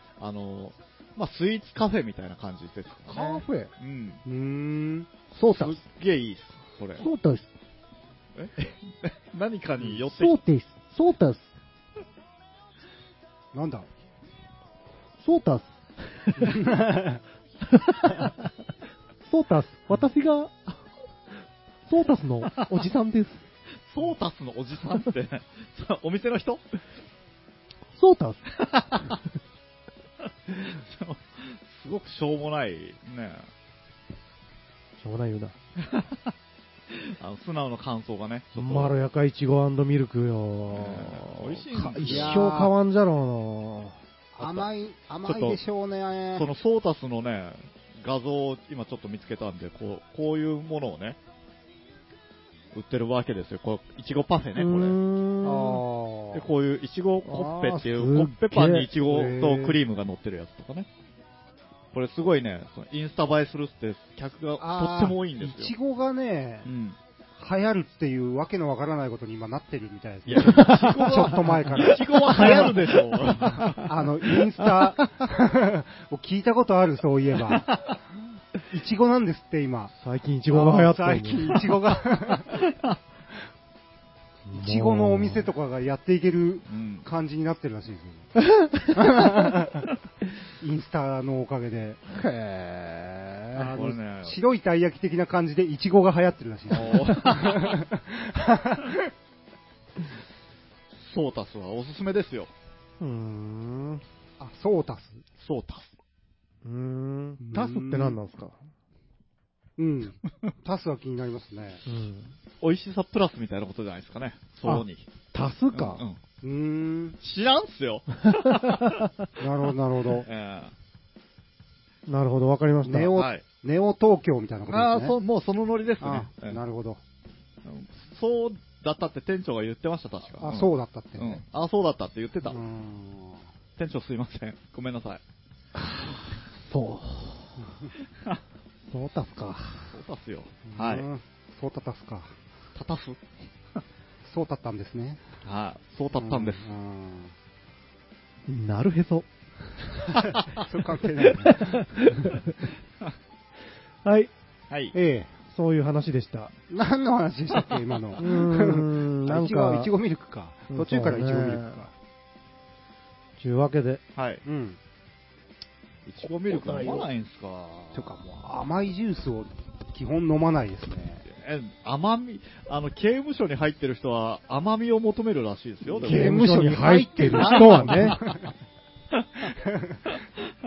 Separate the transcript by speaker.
Speaker 1: あの、まあ、スイーツカフェみたいな感じですか
Speaker 2: カ
Speaker 1: ね。
Speaker 2: フェ。
Speaker 1: うん。
Speaker 2: うーん。
Speaker 3: ソー
Speaker 1: す
Speaker 3: タ
Speaker 1: っげえいいっす、これ。
Speaker 3: ソータス。
Speaker 1: え何かに寄って
Speaker 3: ソー
Speaker 1: き
Speaker 3: テス。ソータス。
Speaker 2: なんだ
Speaker 3: ソー タス。ソータス。私が、ソータスのおじさんです。
Speaker 1: ソータスのおじさんって、 そうお店の人
Speaker 3: ソータス。
Speaker 1: そうすごくしょうもない、ね、
Speaker 3: しょうがないよな。
Speaker 1: あの素直な感想がね、ちょっと
Speaker 3: まろやかいちごミルクよ
Speaker 1: ね。美味しいんだ
Speaker 3: か一生変わんじゃろ
Speaker 2: 甘い、
Speaker 1: ちょ
Speaker 2: 甘
Speaker 1: っ
Speaker 2: い
Speaker 1: と
Speaker 2: でしょうね
Speaker 1: そ。のソータスのね、画像を今ちょっと見つけたんで、こうこういうものをね、売ってるわけですよ。こういちごパフェ
Speaker 3: うな。う
Speaker 1: ね、
Speaker 3: ーん
Speaker 1: こ
Speaker 2: あ
Speaker 1: れ。で、
Speaker 2: あ。
Speaker 1: こういういちごコッペってい
Speaker 3: あ
Speaker 1: う、
Speaker 3: ー
Speaker 1: コ
Speaker 3: すっげえ
Speaker 1: ッペパンにいちごとクリームが乗ってるやつとかね。これすごいね、そのインスタ映えするって客がとっても多いんです
Speaker 2: いち
Speaker 1: よ。
Speaker 2: ごがね
Speaker 1: う、ん。
Speaker 2: 流行るっていうわけのわからないことに今なってるみたいです
Speaker 1: い
Speaker 2: ね
Speaker 1: や、い。ちご
Speaker 2: ちょ
Speaker 1: は
Speaker 2: っと前か
Speaker 1: い
Speaker 2: ら。
Speaker 1: ちごは流行るでしょ。
Speaker 2: あの、インスタ を聞いたことある、そういえば。 いちごなんですって、今。
Speaker 3: 最近いちごが流行った
Speaker 2: 最近、いちご が。いちごのお店と
Speaker 3: か。
Speaker 2: かがやっていける
Speaker 1: うん
Speaker 2: 感じになってるらしいですよ。 インスタのおかげで。あ
Speaker 1: こ
Speaker 2: の
Speaker 1: れね
Speaker 2: 白いたい焼き的な感じでイチゴが流行ってるらしいです。
Speaker 1: ソータスはおすすめですよ。
Speaker 3: うーん。
Speaker 2: あ、ソータス。
Speaker 1: ソータ
Speaker 3: うーん。タスって何なんですか
Speaker 2: うん。タスは気になりますね。
Speaker 3: うん。
Speaker 1: ス。美味しさプラスみたいなことじゃないですかね。そうに。
Speaker 3: タスか。
Speaker 1: うんうん
Speaker 2: うーん。
Speaker 1: 知らんっすよ。
Speaker 2: なるほど、なるほど。
Speaker 1: え
Speaker 3: なるほど、わかりました。
Speaker 2: ネ
Speaker 1: え
Speaker 2: オ、
Speaker 1: はい。
Speaker 2: ネオ東京みたいなこと
Speaker 1: あ
Speaker 2: で
Speaker 1: あ、
Speaker 2: す
Speaker 1: そ
Speaker 2: ね。
Speaker 1: う、もうそのノリですね。ええ
Speaker 2: あなるほど。
Speaker 1: うんそうだったって店長が言ってました、確か。
Speaker 2: あ、そう
Speaker 1: だ
Speaker 2: だったってね。
Speaker 1: あ、そうだったって言って
Speaker 2: う
Speaker 1: た
Speaker 2: ー。ん。
Speaker 1: 店長すいません。ごめんなさい。
Speaker 3: そう。ソータスか。
Speaker 1: そうですよ。はい。
Speaker 2: うん。そうたたすか。
Speaker 1: たたす
Speaker 2: そうたったんですね。
Speaker 1: はい。そうたったんです。
Speaker 2: うん
Speaker 3: なるへそ。
Speaker 2: そう関係ないね。
Speaker 3: はい。
Speaker 1: はい。
Speaker 2: え
Speaker 3: そういう話でした。
Speaker 2: え。何の話でしたっけ、今の。
Speaker 3: うーんなんか
Speaker 2: いちごミルクか。
Speaker 3: うん
Speaker 2: 途中からいちごミ
Speaker 3: そう
Speaker 2: ルク
Speaker 3: ね
Speaker 2: か。
Speaker 3: というわけで、
Speaker 1: はい。
Speaker 2: うん。
Speaker 1: いちごミルク飲まないんすか。
Speaker 2: というか、もう甘いジュースを基本飲まないですね。
Speaker 1: え、甘み、あの、刑務所に入ってる人は甘みを求めるらしいですよ。でも
Speaker 2: 刑務所に入ってる
Speaker 3: 刑務所に入ってる人はね、